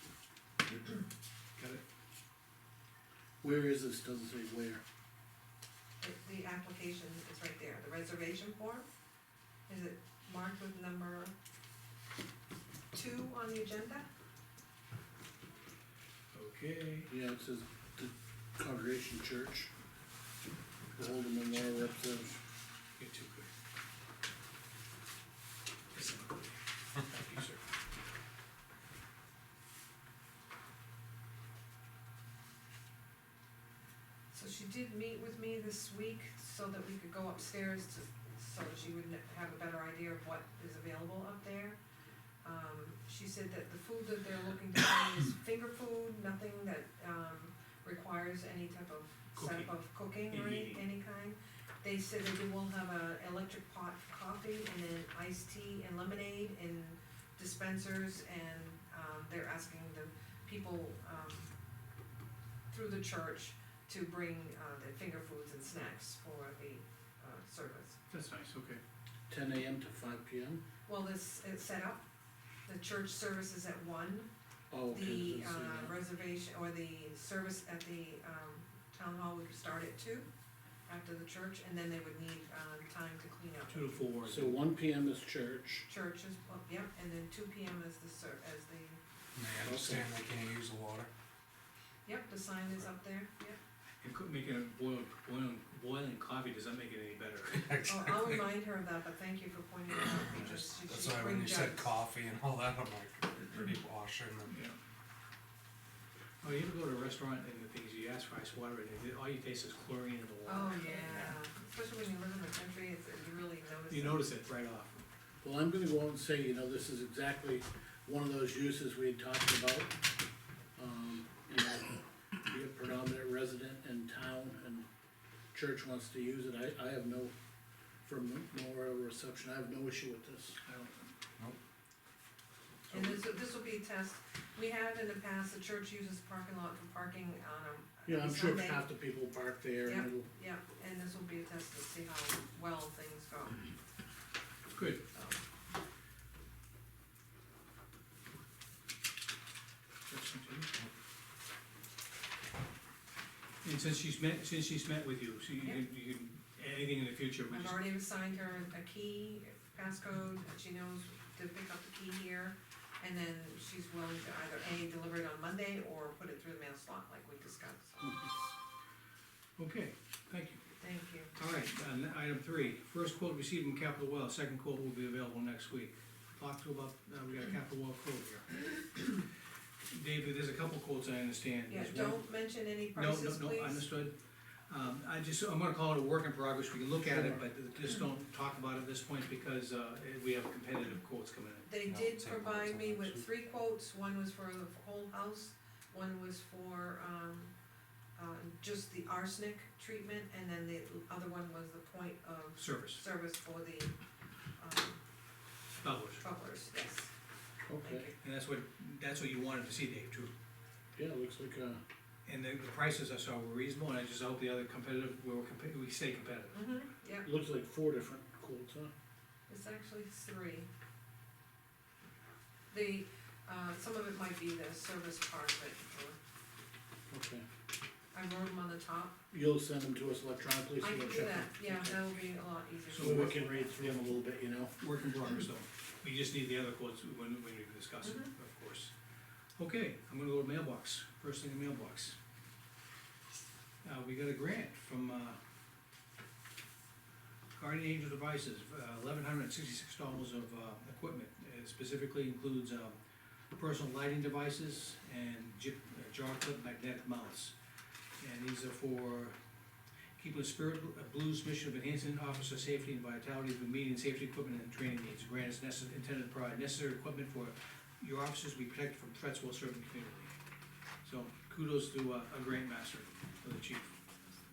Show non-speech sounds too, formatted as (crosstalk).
twenty-fifth. Got it? Where is this, doesn't say where, The- The application is right there, the reservation form. Is it marked with number two on the agenda? Okay, yeah, it says the Congregation Church. The Holden Memorial Representative, you're too quick. Yes, sir. Thank you, sir. So she did meet with me this week so that we could go upstairs to, so that she would have a better idea of what is available up there. Um, she said that the food that they're looking to find is finger food, nothing that, um, requires any type of Cooking. setup of cooking or any, Mhm. any kind. They said that they will have a electric pot for coffee and then iced tea and lemonade and dispensers and, um, they're asking the people, um, through the church to bring uh, the finger foods and snacks for the uh, service. That's nice, okay. ten AM to five PM, Well, this is set up, the church service is at one, oh, okay, the doesn't say uh, that. reservation, or the service at the um, town hall would start at two after the church, and then they would need um, time to clean up. Two to four. So one PM is church, Church is, oh, yep, and then two P M is the ser, as the, And They understand they can't use the water. yep, the sign is up there, yep. And cook, making a boiled, boiling, boiling coffee, does that make it any better? Oh, I'll (laughs) remind her of that, but thank you for pointing it out, because she That's should why bring when you jugs. said coffee and all that, I'm like, pretty washing and. Yeah. Oh, you ever go to a restaurant and the things you ask for ice water and it- all you taste is chlorine in the Oh, water? yeah, especially when you live in the country, it's, you really notice. You it. notice it right off. well, I'm gonna go out and say, you know, this is exactly one of those uses we had talked about. Um, you know, be a predominant resident in town and church wants to use it, I, I have no, from memorial reception, I have no issue with this. I don't, And this, this will be a test, we have in the past, the church uses parking lot for parking on a. Yeah, I'm sure Sunday. half the people park there and it'll, Yeah, and this will be a test to see how well things go, Mm-hmm. good. so. Question two. And since she's met, since she's met with you, so you can, you can, anything in the future, we I've just, already assigned her a key, passcode, and she knows to pick up the key here. And then she's willing to either A, deliver it on Monday, or put it through the mail slot like we discussed. Hmm. okay, thank you. Thank you. All right, and item three, first quote received from Capital Well, second quote will be available next week. Talk to about, uh, we got a Capital Well quote here. (coughs) David, there's a couple quotes I understand. Yeah, There's one- don't mention any No, prices, please. no, no, understood. Um, I just, I'm gonna call it a work in progress, we can look at it, but just don't talk about it at this point, because, uh, we have competitive quotes coming in. They No, did take provide quotes me on that, with too. three quotes, one was for the whole house, one was for, um, uh, just the arsenic treatment, and then the other one was the point of Service, service for the, um, dollars. troublers, yes, thank okay, you. And that's what, that's what you wanted to see, Dave, too. yeah, it looks like, uh, And the, the prices I saw were reasonable, and I just hope the other competitive, we were competitive, we stay competitive. hmm yeah, it looks like four different quotes, huh? it's actually three. The, uh, some of it might be the service part, but, uh, Okay, I wrote them on the top, you'll send them to us electronically, so I we'll can do check that, them. yeah, Okay. that'll be a lot easier. So So we can read through them a little bit, you know? Work in progress, though. We just need the other quotes when, when we discuss it, of course. Okay, I'm gonna go to mailbox, first thing in mailbox. Uh, we got a grant from, uh, Guardian Angel Devices, uh, eleven hundred and sixty-six dollars of, uh, equipment. It specifically includes, um, personal lighting devices and jip, uh, jar clip magnetic mounts. And these are for keeping the spirit of Blues mission of enhancing officer safety and vitality through meeting safety equipment and training needs. Grant is necessary, intended to provide necessary equipment for your officers to be protected from threats while serving the community. So kudos to uh, a grant master, to the chief.